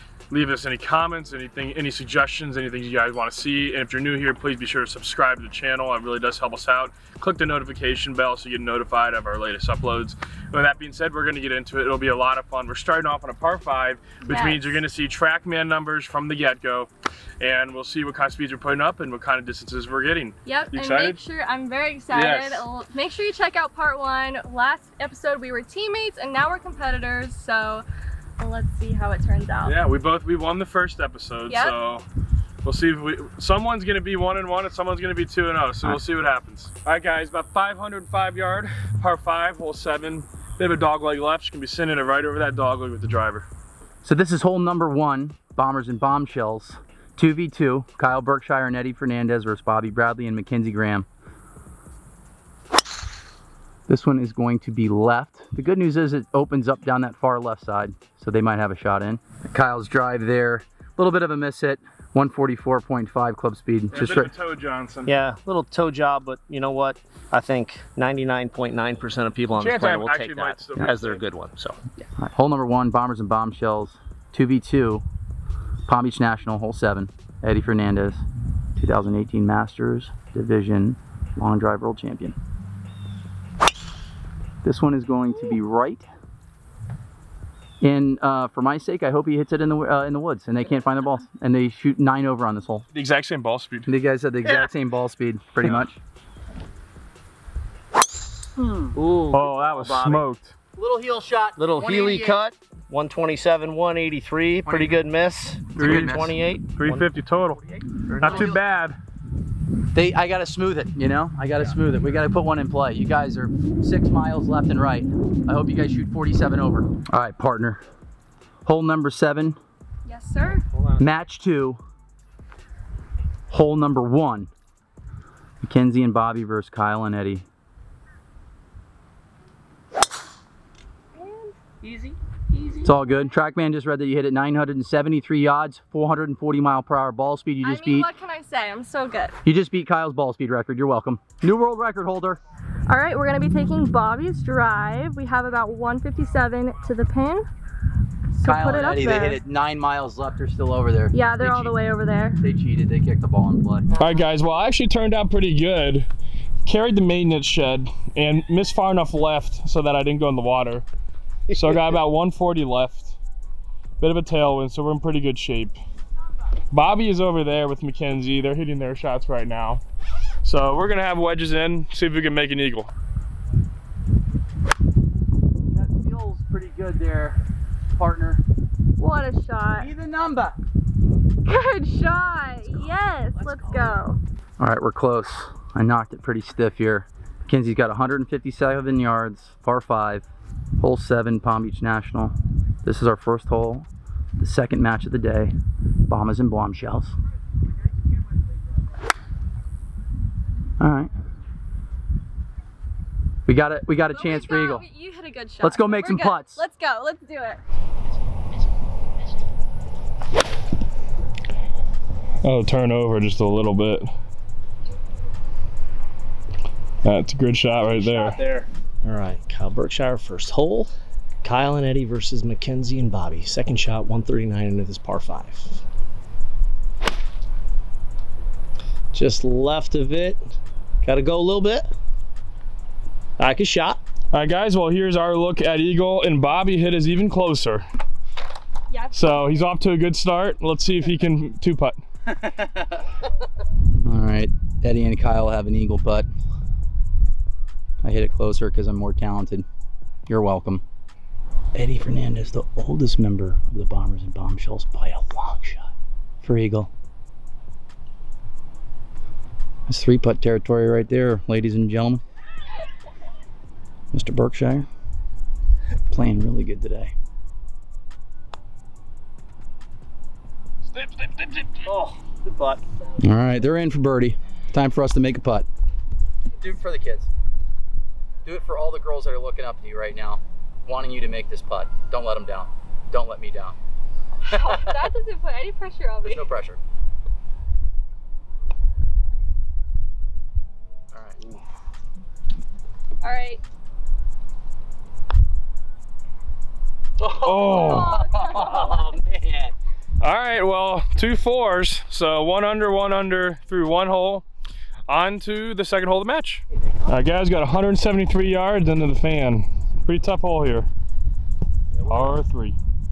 Leave us any comments, anything, any suggestions, anything you guys want to see. And if you're new here, please be sure to subscribe to the channel. It really does help us out. Click the notification bell so you get notified of our latest uploads. With that being said, we're going to get into it. It'll be a lot of fun. We're starting off on a par 5, which Yes. means you're going to see TrackMan numbers from the get-go. And we'll see what kind of speeds we're putting up and what kind of distances we're getting. Yep, You and excited? make sure I'm very excited. Yes. Make sure you check out part one. Last episode we were teammates and now we're competitors, so let's see how it turns out. Yeah, we both we won the first episode, Yep. so we'll see if we someone's gonna be one and one and someone's gonna be two and oh. So we'll see what happens. All right, guys, about 505 yard, par five, hole seven. Bit of a dog leg left. You can be sending it right over that dog leg with the driver. So this is hole number one, Bombers and Bombshells. 2v2, Kyle Berkshire and Eddie Fernandez versus Bobby Bradley and Mackenzie Graham. This one is going to be left. The good news is it opens up down that far left side, so they might have a shot in. Kyle's drive there, a little bit of a miss hit, 144.5 club speed. Yeah, Just a bit right. of toe Johnson. Yeah, little toe job, but you know what? I think 99.9% of people on this Chance planet will take that still as their be good one. So All right, hole number one, Bombers and Bombshells, 2v2, Palm Beach National, hole seven, Eddie Fernandez, 2018 Masters Division Long Drive World Champion. This one is going to be right. And uh, for my sake, I hope he hits it in the uh, in the woods, and they can't find the ball, and they shoot nine over on this hole. The exact same ball speed. The guys had the exact same ball speed, pretty Yeah. much. Ooh, Oh, that was Bobby. smoked. Little heel shot. little Healy cut, 127, 183, pretty good miss. 328. 350 total. Not too bad. They, I gotta smooth it, you know? I gotta smooth it. We gotta put one in play. You guys are six miles left and right. I hope you guys shoot 47 over. All right, partner. Hole number seven, Yes, sir. match two. Hole number one. Mackenzie and Bobby versus Kyle and Eddie. Easy, easy. It's all good. Trackman just read that you hit it 973 yards, 440 mile per hour ball speed. You I just mean, beat. What can I say? I'm so good. You just beat Kyle's ball speed record. You're welcome. New world record holder. All right, we're gonna be taking Bobby's drive. We have about 157 to the pin. So Kyle put it and up Eddie, there. they hit it nine miles left. They're still over there. Yeah, they're They all the way over there. They cheated. They kicked the ball in play. All right, guys. Well, I actually turned out pretty good. Carried the maintenance shed and missed far enough left so that I didn't go in the water. So I got about 140 left. Bit of a tailwind, so we're in pretty good shape. Bobby is over there with Mackenzie. They're hitting their shots right now. So we're gonna have wedges in, see if we can make an eagle. That feels pretty good there, partner. What a shot. Be the number. Good shot. Yes, let's go. All right, we're close. I knocked it pretty stiff here. Mackenzie's got 157 yards, par five, hole seven, Palm Beach National. This is our first hole, the second match of the day. Bombers and bombshells. All right. We got a we got a Oh chance my for eagle. You hit a good shot. Let's go make We're some good. putts. Let's go. Let's do it. Oh, turn over just a little bit. That's a good shot right there. there. All right, Kyle Berkshire first hole. Kyle and Eddie versus Mackenzie and Bobby. Second shot, 139 into this par five. Just left of it. Got to go a little bit. Like a shot. All right, guys. Well, here's our look at eagle, and Bobby hit is even closer. Yeah. So he's off to a good start. Let's see if he can two putt. All right, Eddie and Kyle have an eagle putt. I hit it closer because I'm more talented. You're welcome. Eddie Fernandez, the oldest member of the Bombers and Bombshells, by a long shot for eagle. That's three putt territory right there, ladies and gentlemen. Mr. Berkshire, playing really good today. Oh, good putt. All right, they're in for birdie. Time for us to make a putt. Do it for the kids. Do it for all the girls that are looking up to you right now, wanting you to make this putt. Don't let them down. Don't let me down. Oh, that doesn't put any pressure on me. There's no pressure. All right. All right. Oh. Oh man. All right, well, two fours. So one under, one under through one hole. On to the second hole of the match. All right, guys, got 173 yards into the fan. Pretty tough hole here. R3.